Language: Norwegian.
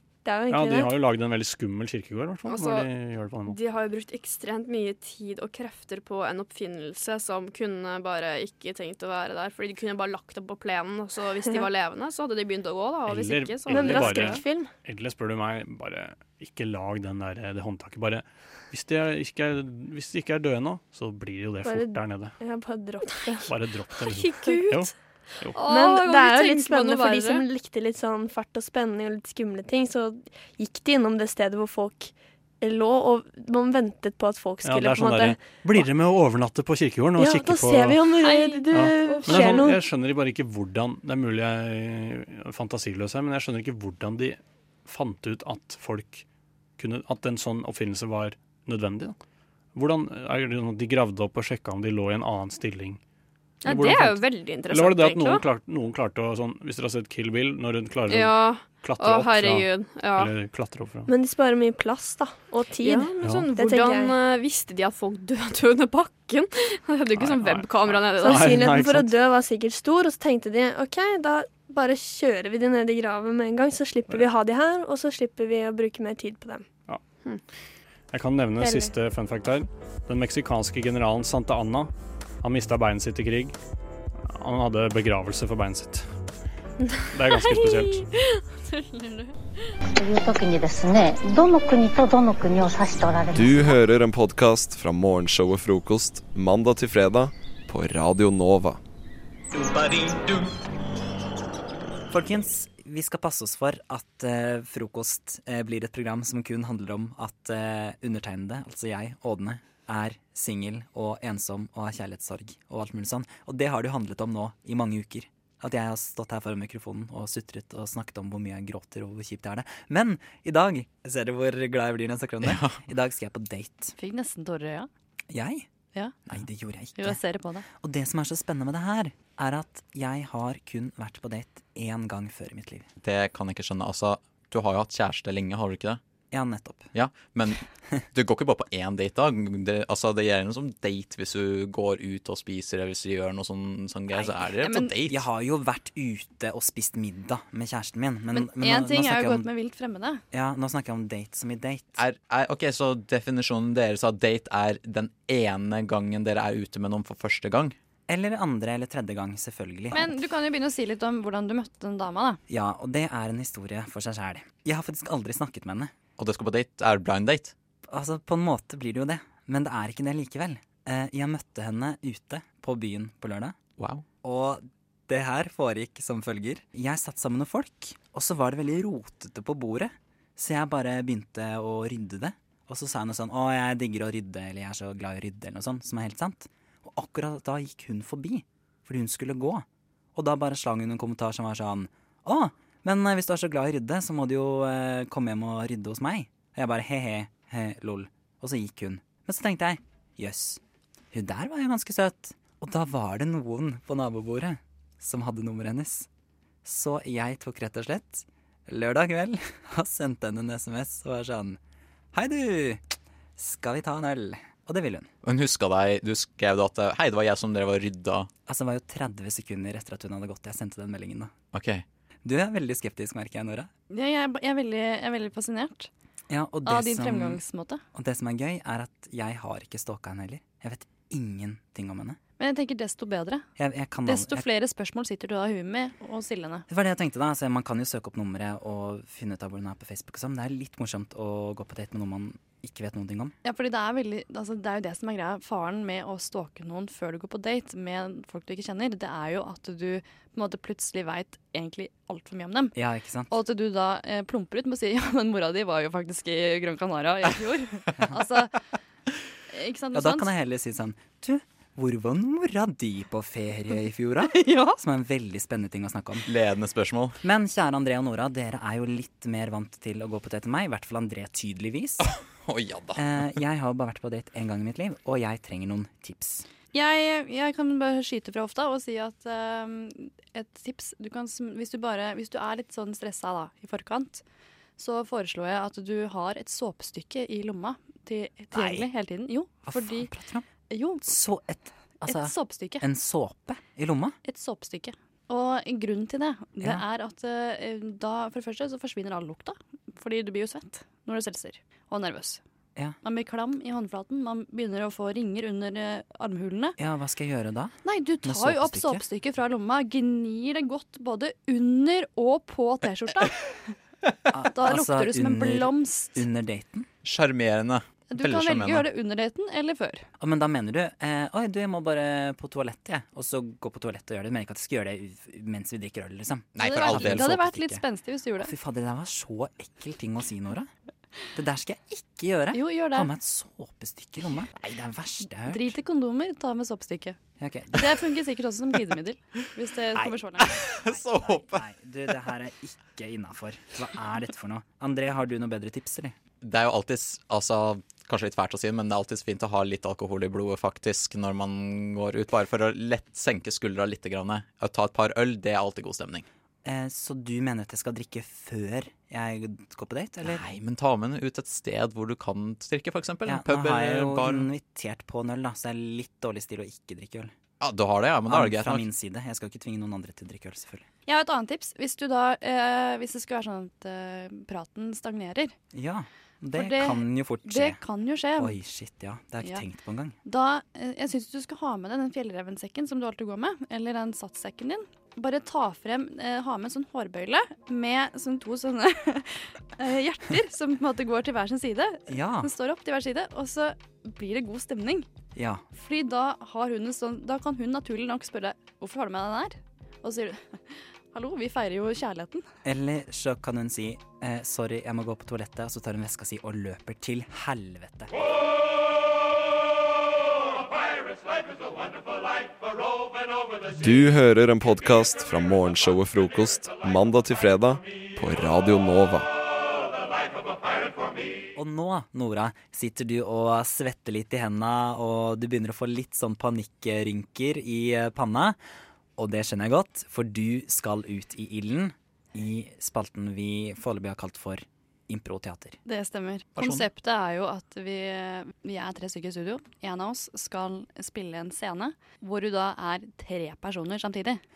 Det er jo Ja, egentlig de det. har jo lagd en veldig skummel kirkegård, i hvert fall. Altså, når de gjør det på den måten. De har jo brukt ekstremt mye tid og krefter på en oppfinnelse som kunne bare ikke tenkt å være der. Fordi de kunne bare lagt opp på plenen, og så hvis de var levende, så hadde de begynt å gå, da. Og hvis Eller- ikke, så Men Eller bra bare- skrekkfilm. Eller spør du meg, bare ikke lag den der, det håndtaket. Bare hvis de, er, ikke er, hvis de ikke er døde nå, så blir jo det Bare- fort der nede. Ja, bare dropp det. Bare dropp det. liksom. Herregud! Jo. Men det er jo litt spennende for de som likte litt sånn fart og spenning og litt skumle ting, så gikk de innom det stedet hvor folk lå, og man ventet på at folk Ja, skulle det er på en sånn måte der, Blir dere med å overnatte på kirkegården og Ja, da kikke på ser vi om det, Nei. det Ja. Men det er skjer sånn, noe. jeg skjønner bare ikke hvordan Det er mulig jeg er fantasiløs her, men jeg skjønner ikke hvordan de fant ut at folk kunne At en sånn oppfinnelse var nødvendig. Da. Hvordan er det sånn at De gravde opp og sjekka om de lå i en annen stilling. Ja, det Eller hvordan er jo fant- veldig Eller var interessant, det det at noen klarte, noen klarte å sånn Hvis dere har sett Kill Bill, når hun klarer å Ja, å klatre opp fra, herregud. Ja. eller klatre opp fra Men de sparer mye plass, da. Og tid. Ja, men sånn, Ja. Det tenker hvordan eh, visste de at folk døde under bakken? De hadde jo ikke Nei, sånn nei, webkamera nede da. Nei, nei, Sannsynligheten ikke for å sant. dø var sikkert stor, og så tenkte de OK, da bare kjører vi de ned i graven med en gang, så slipper vi å ha de her, og så slipper vi å bruke mer tid på dem. Hm. Jeg kan nevne Eller- siste fun fact her. Den meksikanske generalen Santa Anna, han mista beinet sitt i krig. Han hadde begravelse for beinet sitt. Det er ganske spesielt. Tuller du? という時にですねどの国とどの国を指しておられます Du hører en podkast fra morgenshowet Frokost mandag til fredag på Radio Nova. Folkens, vi skal passe oss for at eh, frokost eh, blir et program som kun handler om at eh, undertegnede, altså jeg, Ådne, er singel og ensom og har kjærlighetssorg og alt mulig sånn. Og det har det jo handlet om nå i mange uker. At jeg har stått her foran mikrofonen og sutret og snakket om hvor mye jeg gråter og hvor kjipt det er det. Men i dag, ser du hvor glad jeg blir når jeg snakker om det? I dag skal jeg på date. Fikk nesten tårer i øya. Jeg? Ja. Nei, det gjorde jeg Jo, ikke. jeg ser det på deg. Og det som er så spennende med det her, er at jeg har kun vært på date én gang før i mitt liv. Det kan jeg ikke skjønne. Altså, du har jo hatt kjæreste lenge, har du ikke det? Ja, nettopp. Ja, men du går ikke bare på én date, da. Det, altså, det gjelder noe som date hvis du går ut og spiser, eller hvis du gjør noe sånn, sånn greier, så er det Nei, på men- date. Jeg har jo vært ute og spist middag med kjæresten min, men, Men men én ting nå, er snakker jeg jo godt om, med vilt fremmede. ja, nå snakker jeg om date som i date. Er, er, ok, Så definisjonen deres av date er den ene gangen dere er ute med noen for første gang? Eller andre eller tredje gang, selvfølgelig. Men du kan jo begynne å si litt om hvordan du møtte den dama, da. Ja, og det er en historie for seg sjæl. Jeg har faktisk aldri snakket med henne. Og det skal på date? Er det blind date? Altså, på en måte blir det jo det, men det er ikke det likevel. Eh, Jeg møtte henne ute på byen på lørdag. Wow. Og det her foregikk som følger. Jeg satt sammen med folk, og så var det veldig rotete på bordet. Så jeg bare begynte å rydde det. Og så sa jeg noe sånn 'Å, jeg digger å rydde', eller 'Jeg er så glad i å rydde', eller noe sånt, som er helt sant. Og akkurat da gikk hun forbi, fordi hun skulle gå. Og da bare slang hun en kommentar som var sånn 'Å, men eh, hvis du er så glad i å rydde, så må du jo eh, komme hjem og rydde hos meg'. Og jeg bare he-he, he, lol. Og så gikk hun. Men så tenkte jeg jøss, hun der var jo ganske søt. Og da var det noen på nabobordet som hadde nummeret hennes. Så jeg tok rett og slett lørdag kveld og sendte henne en SMS og var sånn Hei, du! Skal vi ta en øl? Og det ville hun. Hun huska deg, du skrev da at Hei, det var jeg som drev og rydda. Altså, det var jo 30 sekunder etter at hun hadde gått. Jeg sendte den meldingen da. Ok. Du er veldig skeptisk, merker jeg, Nora. Ja, jeg, er ba- jeg, er veldig, jeg er veldig fascinert Ja, og av det, din som, fremgangsmåte. og det som er gøy, er at jeg har ikke stalka henne heller. Jeg vet ingenting om henne. Men jeg tenker desto bedre. Jeg, jeg kan Desto jeg, flere spørsmål sitter du da i huet med og stiller henne. Det var det jeg tenkte da, altså, Man kan jo søke opp nummeret og finne ut av hvor hun er på Facebook. og sånn. Det er litt morsomt å gå på date med noen man ikke vet noen ting om. Ja, fordi det er, veldig, altså, det er jo det som er greia. Faren med å stalke noen før du går på date med folk du ikke kjenner, det er jo at du på en måte plutselig veit egentlig altfor mye om dem. Ja, ikke sant? Og at du da eh, plumper ut med å si ja, men mora di var jo faktisk i Gran Canaria i fjor. altså, ikke sant? Ja, Da kan jeg heller si sånn Du, hvor var mora di på ferie i fjor, da? jeg ja. Som er en veldig spennende ting å snakke om. Ledende spørsmål. Men kjære André og Nora, dere er jo litt mer vant til å gå på date enn meg. I hvert fall André, tydeligvis. Å ja da. Eh, jeg har bare vært på date én gang i mitt liv, og jeg trenger noen tips. Jeg, jeg kan bare skyte fra hofta og si at eh, et tips du kan, sm- hvis, du bare, hvis du er litt sånn stressa da, i forkant, så foreslår jeg at du har et såpestykke i lomma til, tilgjengelig hele tiden. Jo, Hva fordi faen prater du om? Jo, Så et Altså, et såpestykke. en såpe i lomma? Et såpestykke. Og grunnen til det, det Ja. er at eh, da for det første så forsvinner all lukta. Fordi du blir jo svett når du selser. Og nervøs. Ja. Man blir klam i håndflaten, man begynner å få ringer under eh, armhulene. Ja, hva skal jeg gjøre da? Nei, du Med tar jo opp såpestykket? såpestykket fra lomma, gnir det godt både under og på T-skjorta. Ah, Da lukter du som en under- blomst. Under daten? Sjarmerende. Du veldig kan velge sjarmerende. å gjøre det under daten eller før. Å, men da mener du eh, Oi, du, jeg må bare på toalettet, jeg. Og så gå på toalettet og gjøre det. Men ikke at jeg skal gjøre det u- mens vi drikker øl, liksom. Nei, det for hadde all vært, del. det hadde vært litt såpestykke. spenstig hvis du gjorde det. Fy fader, det der var så ekkel ting å si, Nora. Det der skal jeg ikke gjøre. Jo, gjør det. Ha med et såpestykke i lomma. Nei, det er det verste jeg har hørt. Drit i kondomer, ta med såpestykke. Ja, ok. Det funker sikkert også som glidemiddel. Hvis det kommer så langt. Såpe. Nei, du, det her er ikke innafor. Hva er dette for noe? André, har du noe bedre tips, eller? Det er jo alltid altså, Kanskje litt fælt å si, men det er alltid fint å ha litt alkohol i blodet faktisk når man går ut. Bare for å lett senke skuldra litt. Grann. Å ta et par øl, det er alltid god stemning. Eh, så du mener at jeg skal drikke før jeg går på date, eller? Nei, men ta med den ut et sted hvor du kan drikke, f.eks. Ja, en pub nå har jeg eller jo bar. invitert på en øl, da, så det er litt dårlig stil å ikke drikke øl. Ja, du har det, ja, men da er det Fra greit. min nok. side. Jeg skal ikke tvinge noen andre til å drikke øl, selvfølgelig. Jeg har et annet tips. Hvis, du da, eh, hvis det skulle være sånn at eh, praten stagnerer, Ja, det, det- kan jo fort skje. det kan jo skje. Oi, shit, ja. Det har jeg ikke Ja. tenkt på engang. Da, eh, jeg syns du skal ha med deg den fjellrevensekken som du alltid går med, eller den satssekken din. Bare ta frem, eh, ha med en sånn hårbøyle med sånn to sånne eh, hjerter som på en måte går til hver sin side. Ja, Den står opp til hver side, og så blir det god stemning. ja. Fordi da, har hun en sånn, da kan hun naturlig nok spørre hvorfor har du med deg den her? Og så sier du hallo, vi feirer jo kjærligheten. Eller så kan hun si eh, 'sorry, jeg må gå på toalettet', og så tar hun veska si og løper til helvete. Du hører en podkast fra morgenshowet Frokost mandag til fredag på Radio Nova. Og nå, Nora, sitter du og svetter litt i henda, og du begynner å få litt sånn panikkrynker i eh, panna. Og det skjønner jeg godt, for du skal ut i ilden i spalten vi foreløpig har kalt for improteater. Det stemmer. Personlig. Konseptet er jo at vi, vi er tre stykker i studio. En av oss skal spille en scene hvor du da er tre personer samtidig.